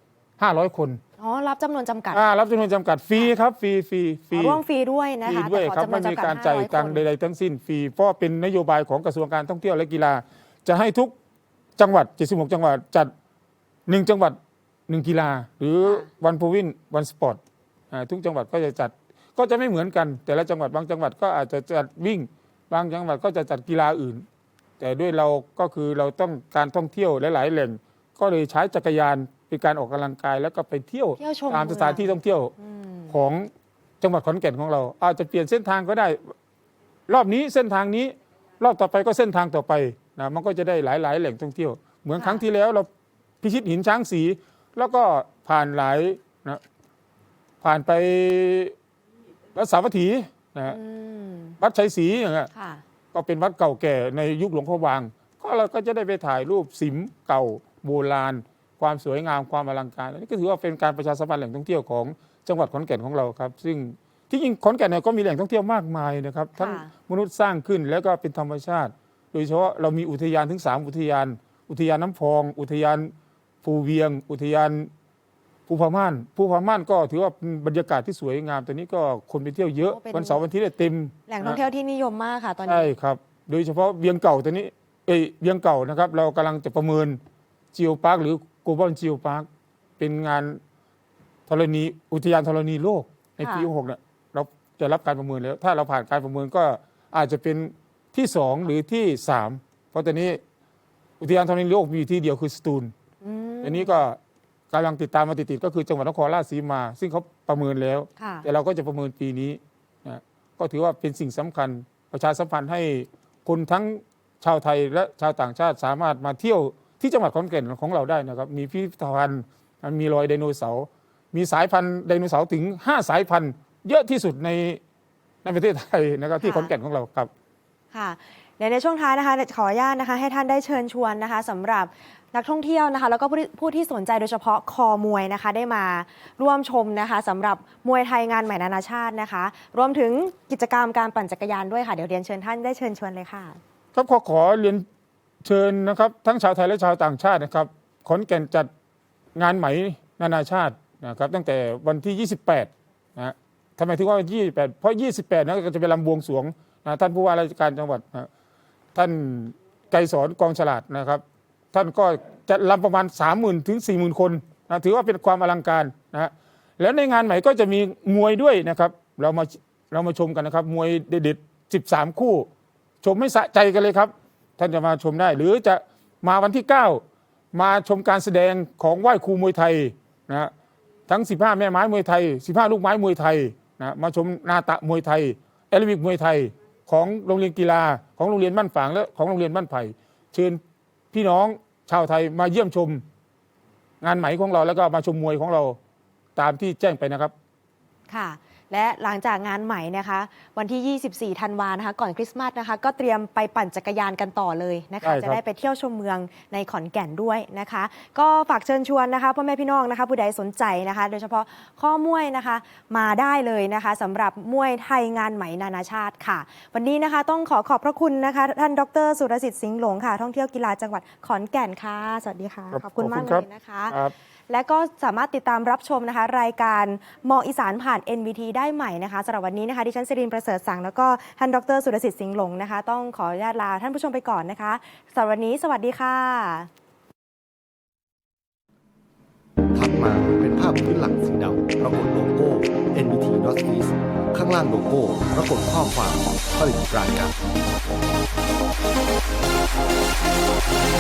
500 คนอ๋อรับจำนวนจำกัดอ่ารับจำนวนจำกัดฟรีครับฟรีฟรีฟรีร่วมฟรีด้วยนะฟรีคะด้วยแต่ขอครับจำนวไม่นมีจำกัดการจ่าย500ตังค์คนใดๆทั้งสิ้นฟรีเพราะเป็นนโยบายของกระทรวงการท่องเที่ยวและกีฬา จะให้ทุกจังหวัด 76 จังหวัดจัดหนึ่งจังหวัดหนึ่งกีฬา หรือวันพูวินวันสปอร์ตอ่าทุกจังหวัดก็จะจัดก็จะไม่เหมือนกัน แต่ละจังหวัดบางจังหวัดก็อาจจะจัดวิ่ง บางจังหวัดก็จะจัดกีฬาอื่น แต่ด้วยเราก็คือเราต้องการท่องเที่ยวหลายๆแหล่ง ก็เลยใช้จักรยานเป็นการออกกำลังกาย แล้วก็ไปเที่ยวเที่ยวชมตามสถานที่ท่องเที่ยวอืมของจังหวัดขอนแก่นของเรา อาจจะเปลี่ยนเส้นทางก็ได้ รอบนี้เส้นทางนี้ รอบต่อไปก็เส้นทางต่อไปนะมันก็จะได้หลายๆ แหล่งท่องเที่ยว เหมือนครั้งที่แล้วเราพิชิตหินช้างสี แล้วก็ผ่านหลายนะผ่านไปวัดสาวัตถี นะฮะอืมวัดชัยศรีอย่างเงี้ยค่ะ ก็เป็นวัดเก่าแก่ในยุคหลวงพ่อบาง ก็เราก็จะได้ไปถ่ายรูปสิมเก่าโบราณ ความสวยงามความอลังการอันนี้ก็ถือว่าเป็นการประชาสัมพันธ์แหล่งท่องเที่ยวของจังหวัดขอนแก่นของเราครับ ซึ่งที่จริงขอนแก่นเนี่ยก็มีแหล่งท่องเที่ยวมากมายนะครับทั้งค่ะ มนุษย์สร้างขึ้นแล้วก็เป็นธรรมชาติ โดยเฉพาะเรามีอุทยานถึง 3 อุทยาน อุทยานน้ำพอง อุทยานภูเวียง อุทยาน ภูพาม่านภูพาม่านก็ถือว่าเป็นบรรยากาศที่สวยงามตอนนี้ก็คนไปเที่ยวเยอะ โอ้เป็น วันเสาร์วันอาทิตย์เนี่ยเต็มแหล่งท่องเที่ยวที่นิยมมากค่ะ ตอนใช่นี้ครับ โดยเฉพาะเวียงเก่าตัวนี้เอ้ยเวียงเก่านะครับ เรากำลังจะประเมินจิโอพาร์คหรือ global g e o park เป็นงานธรณีอุทยานธรณีโลกในปีค่ะ หกเนี่ยเราจะรับการประเมินแล้ว ถ้าเราผ่านการประเมินก็อาจจะเป็นที่สองหรือที่สามเพราะตอนนี้อุทยานธรณีโลกมีอยู่ที่เดียวคือสตูล อืมอันนี้ก็ กำลังติดตามมาติดๆก็คือจังหวัดนครราชสีมา ซึ่งเขาประเมินแล้ว ค่ะ แต่เราก็จะประเมินปีนี้นะก็ถือว่าเป็นสิ่งสำคัญประชาสัมพันธ์ให้คนทั้งชาวไทยและชาวต่างชาติสามารถมาเที่ยวที่จังหวัดขอนแก่นของเราได้นะครับ มีพิพิธภัณฑ์มีรอยไดโนเสาร์มีสายพันธุ์ไดโนเสาร์ถึง 5 สายพันธุ์ เยอะที่สุดในในประเทศไทยนะครับที่ค่ะ ขอนแก่นของเราครับ ค่ะ เดี๋ยวในช่วงท้ายนะคะขออนุญาตนะคะ ให้ท่านได้เชิญชวนนะคะสำหรับนักท่องเที่ยวนะคะแล้วก็ผู้ที่สนใจโดยเฉพาะคอมวยนะคะ ได้มาร่วมชมนะคะสำหรับมวยไทยงานใหม่นานาชาตินะคะ รวมถึงกิจกรรมการปั่นจักรยานด้วยค่ะ เดี๋ยวเรียนเชิญท่านได้เชิญชวนเลยค่ะ ครับขอขอเรียนเชิญนะครับ ทั้งชาวไทยและชาวต่างชาตินะครับขอนแก่นจัดงานไหมนานาชาตินะครับ ตั้งแต่วันที่ 28นะทำไมถึงว่า 28 เพราะ 28นั้นก็จะเป็นลำบวงสวงนะท่านผู้ว่าราชการจังหวัดนะ ท่านไกรสอนกองฉลาดนะครับ ท่านก็จะรำประมาณ 30,000ถึง40,000คนนะถือว่าเป็นความอลังการนะฮะแล้วในงานใหม่ก็จะมีมวยด้วยนะครับ เรามาเรามาชมกันนะครับ มวยเด็ดๆ13 คู่ ชมให้สะใจกันเลยครับ ท่านจะมาชมได้ หรือจะมาวันที่ 9 มาชมการแสดงของไหว้ครูมวยไทยนะทั้ง 15 แม่ไม้มวยไทย 15 ลูกไม้มวยไทยนะมาชมนาตะมวยไทยแอโรบิกมวยไทย ของโรงเรียนกีฬาของโรงเรียนบ้านฝางและของโรงเรียนบ้านไผ่เชิญพี่น้องชาวไทยมาเยี่ยมชมงานไหมของเราแล้วก็มาชมมวยของเราตามที่แจ้งไปนะครับ ค่ะ และหลังจากงานใหม่นะคะ วันที่ 24 ธันวานะคะ ก่อนคริสต์มาสนะคะ ก็เตรียมไปปั่นจักรยานกันต่อเลยนะคะ ใช่ครับ จะได้ไปเที่ยวชมเมืองในขอนแก่นด้วยนะคะ ก็ฝากเชิญชวนนะคะพ่อแม่พี่น้องนะคะ ผู้ใดสนใจนะคะ โดยเฉพาะข้อมวยนะคะ มาได้เลยนะคะสำหรับมวยไทยงานไหมนานาชาติค่ะ วันนี้นะคะต้องขอขอบพระคุณนะคะ ท่านดรสุรสิทธิ์สิงห์หลงค่ะท่องเที่ยวกีฬาจังหวัดขอนแก่นค่ะ สวัสดีค่ะ ครับขอบคุณมากขอบคุณครับเลยนะคะ ครับ และก็สามารถติดตามรับชมนะคะ รายการมองอีสานผ่าน NBT ได้ใหม่นะคะสำหรับวันนี้นะคะดิฉันสิรินประเสริฐสังแล้วก็ท่านดรสุรสิทธิ์สิงห์หลงนะคะ ต้องขออนุญาตลาท่านผู้ชมไปก่อนนะคะสำหรับวันนี้สวัสดีค่ะถัดมาเป็นภาพพื้นหลังสีดำปรากฏโลโก้ NBT North East ข้างล่างโลโก้ปรากฏข้อความผลิตรายการ